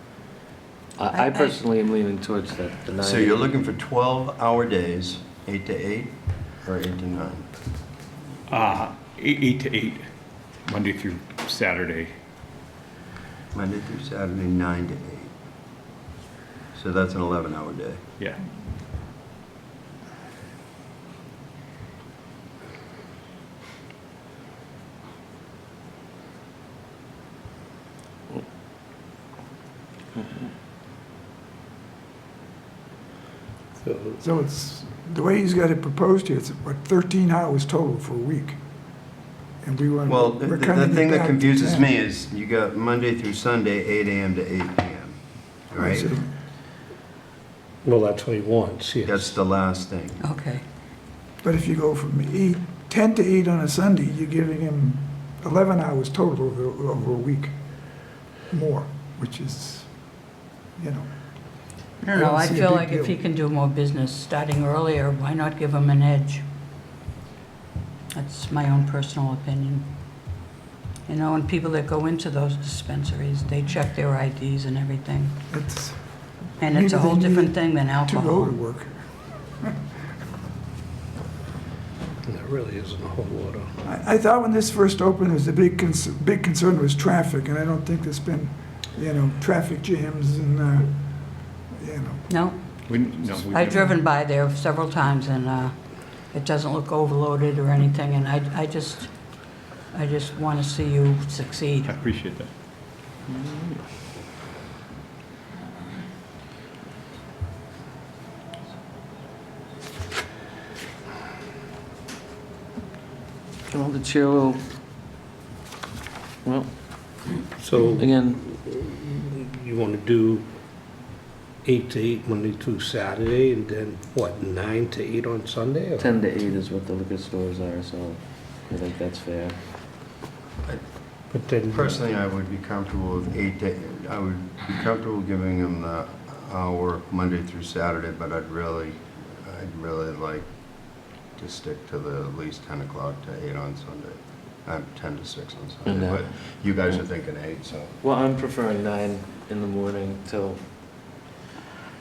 I- I I- I personally am leaning towards the the nine. So you're looking for 12-hour days, 8 to 8 or 8 to 9? Uh, eight, eight to eight, Monday through Saturday. Monday through Saturday, 9 to 8. So that's an 11-hour day. Yeah. So it's, the way he's got it proposed here, it's what, 13 hours total for a week? And we want, Well, the we're the- the cutting thing it that back to confuses 10. me is you got Monday through Sunday, 8 AM to 8 PM, right? So Well, that's what he wants, yes. That's the last thing. Okay. But if you go from eight, 10 to 8 on a Sunday, you're giving him 11 hours total over, over a week more, which is, you know, I don't know, I don't I see a feel big like if he deal. can do more business starting earlier, why not give him an edge? That's my own personal opinion. You know, and people that go into those dispensaries, they check their IDs and everything. it's And it's a Maybe they whole different need thing than to go to alcohol. work. And There really isn't a whole lot of, I, I thought when this first opened, it was a big, cons- big concern was traffic, and I don't think there's been, you know, traffic jams and, uh, you know, No, We, no, we I've never- driven by there several times and uh, it doesn't look overloaded or anything. And I, I just, I just want to see you succeed. I appreciate that. Well, the chair will, well, so again, you want to do eight to eight Monday through Saturday, and then what, nine to eight on Sunday? or- 10 to 8 is what the liquor stores are, so I think that's fair. But then, Personally, I would be comfortable with 8 to, I would be comfortable giving him the hour Monday through Saturday, but I'd really, I'd really like to stick to the at least 10 o'clock to 8 on Sunday. I'm 10 to 6 on Sunday, And, uh, but you guys are thinking 8, so. Well, I'm preferring nine in the morning till